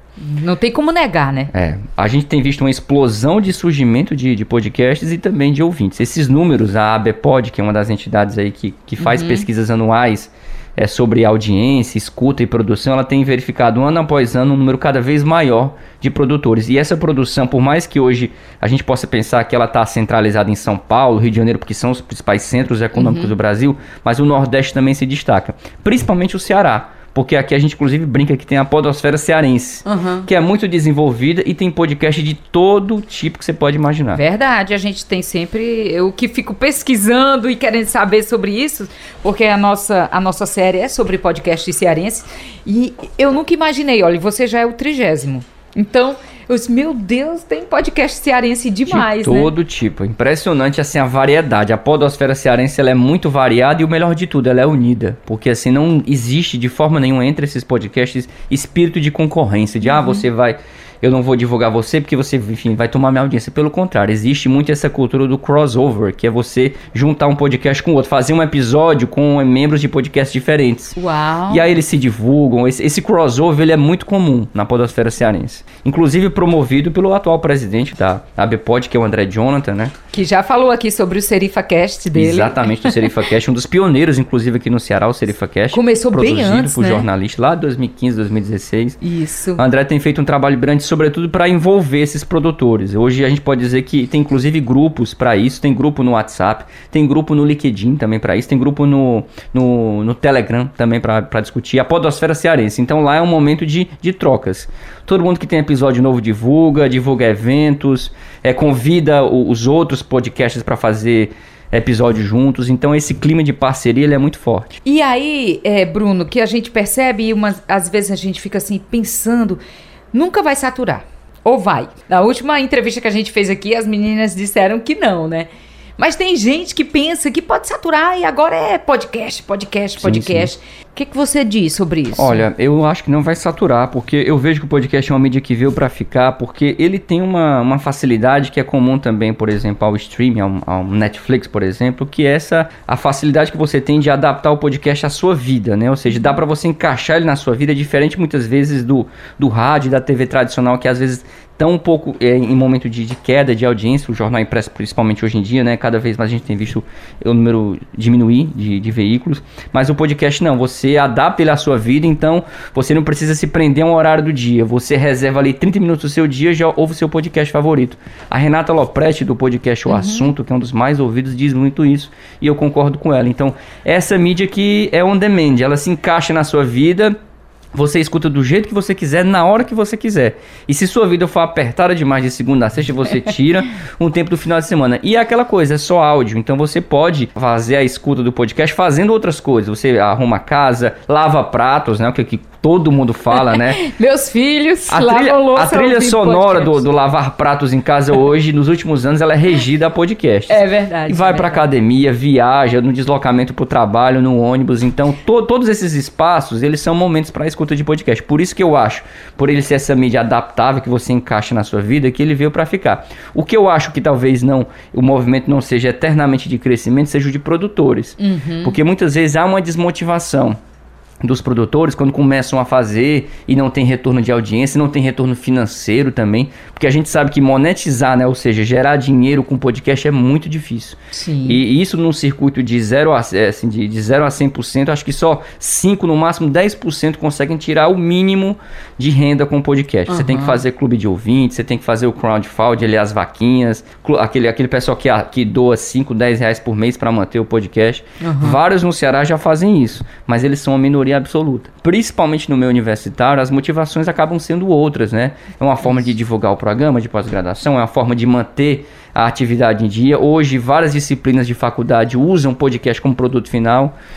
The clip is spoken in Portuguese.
Não tem como negar, né? É. A gente tem visto uma explosão de surgimento de, de podcasts e também de ouvintes. Esses números, a ABPOD, que é uma das entidades aí que, que faz uhum. pesquisas anuais é, sobre audiência, escuta e produção, ela tem verificado ano após ano um número cada vez maior de produtores. E essa produção, por mais que hoje a gente possa pensar que ela está centralizada em São Paulo, Rio de Janeiro, porque são os principais centros econômicos uhum. do Brasil, mas o Nordeste também se destaca, principalmente o Ceará porque aqui a gente inclusive brinca que tem a podosfera cearense, uhum. que é muito desenvolvida e tem podcast de todo tipo que você pode imaginar. Verdade, a gente tem sempre eu que fico pesquisando e querendo saber sobre isso, porque a nossa a nossa série é sobre podcast cearense e eu nunca imaginei, olha, você já é o trigésimo. Então, Os, meu Deus, tem podcast cearense demais, de todo né? tipo. Impressionante, assim, a variedade. A podosfera cearense, ela é muito variada e o melhor de tudo, ela é unida. Porque, assim, não existe de forma nenhuma entre esses podcasts espírito de concorrência. De, ah, uhum. ah, você vai eu não vou divulgar você porque você, enfim, vai tomar minha audiência. Pelo contrário, existe muito essa cultura do crossover, que é você juntar um podcast com outro, fazer um episódio com membros de podcasts diferentes. Uau! E aí eles se divulgam. Esse, esse crossover ele é muito comum na podosfera cearense. Inclusive promovido pelo atual presidente da ABPod, que é o André Jonathan, né? Que já falou aqui sobre o SerifaCast dele. Exatamente, do SerifaCast, um dos pioneiros, inclusive, aqui no Ceará, o SerifaCast. Começou bem antes, por né? jornalista, lá 2015, 2016. Isso. O André tem feito um trabalho grande sobretudo para envolver esses produtores. Hoje a gente pode dizer que tem inclusive grupos para isso, tem grupo no WhatsApp, tem grupo no LinkedIn também para isso, tem grupo no, no, no Telegram também para discutir a podosfera cearense. Então lá é um momento de, de trocas. Todo mundo que tem episódio novo divulga, divulga eventos, é, convida os outros podcasts para fazer episódio juntos. Então esse clima de parceria ele é muito forte. E aí, é, Bruno, que a gente percebe e às vezes a gente fica assim pensando nunca vai saturar. Ou vai? Na última entrevista que a gente fez aqui, as meninas disseram que não, né? Mas tem gente que pensa que pode saturar e agora é podcast, podcast, podcast. Sim, sim. O que, que você diz sobre isso? Olha, eu acho que não vai saturar, porque eu vejo que o podcast é uma mídia que veio para ficar, porque ele tem uma, uma facilidade que é comum também, por exemplo, ao streaming, ao, ao, Netflix, por exemplo, que é essa a facilidade que você tem de adaptar o podcast à sua vida, né? Ou seja, dá para você encaixar ele na sua vida, diferente muitas vezes do, do rádio, da TV tradicional, que às vezes tão um pouco é, em momento de, de, queda de audiência, o jornal impresso principalmente hoje em dia, né? Cada vez mais a gente tem visto o número diminuir de, de veículos, mas o podcast não, você adapta ele à sua vida, então você não precisa se prender a um horário do dia, você reserva ali 30 minutos do seu dia já ouve o seu podcast favorito. A Renata Loprete do podcast O uhum. Assunto, que é um dos mais ouvidos, diz muito isso e eu concordo com ela. Então, essa mídia que é on demand, ela se encaixa na sua vida você escuta do jeito que você quiser, na hora que você quiser. E se sua vida for apertada demais de segunda a sexta, você tira um tempo do final de semana. E é aquela coisa, é só áudio. Então você pode fazer a escuta do podcast fazendo outras coisas. Você arruma casa, lava pratos, né? O que, que todo mundo fala, né? Meus filhos a trilha, A trilha sonora do, do, lavar pratos em casa hoje, nos últimos anos, ela é regida a podcast. É verdade. E vai é para academia, viaja, no deslocamento para o trabalho, no ônibus. Então, to, todos esses espaços, eles são momentos para escuta de podcast. Por isso que eu acho, por ele ser essa mídia adaptável que você encaixa na sua vida, que ele veio para ficar. O que eu acho que talvez não, o movimento não seja eternamente de crescimento, seja o de produtores. Uhum. Porque muitas vezes há uma desmotivação dos produtores quando começam a fazer e não tem retorno de audiência, não tem retorno financeiro também, porque a gente sabe que monetizar, né, ou seja, gerar dinheiro com podcast é muito difícil. Sim. E isso num circuito de 0 a, é, assim, de, de 0 a 100%, acho que só 5, no máximo 10% conseguem tirar o mínimo de renda com podcast. Uhum. Você tem que fazer clube de ouvintes, você tem que fazer o crowdfunding, ali as vaquinhas, aquele, aquele pessoal que, que doa 5, 10 reais por mês para manter o podcast. Uhum. Vários no Ceará já fazem isso, mas eles são a minoria absoluta. Principalmente no meio universitário, as motivações acabam sendo outras, né? É uma forma de divulgar o programa de pós-graduação, é uma forma de manter a atividade em dia. Hoje, várias disciplinas de faculdade usam podcast como produto final.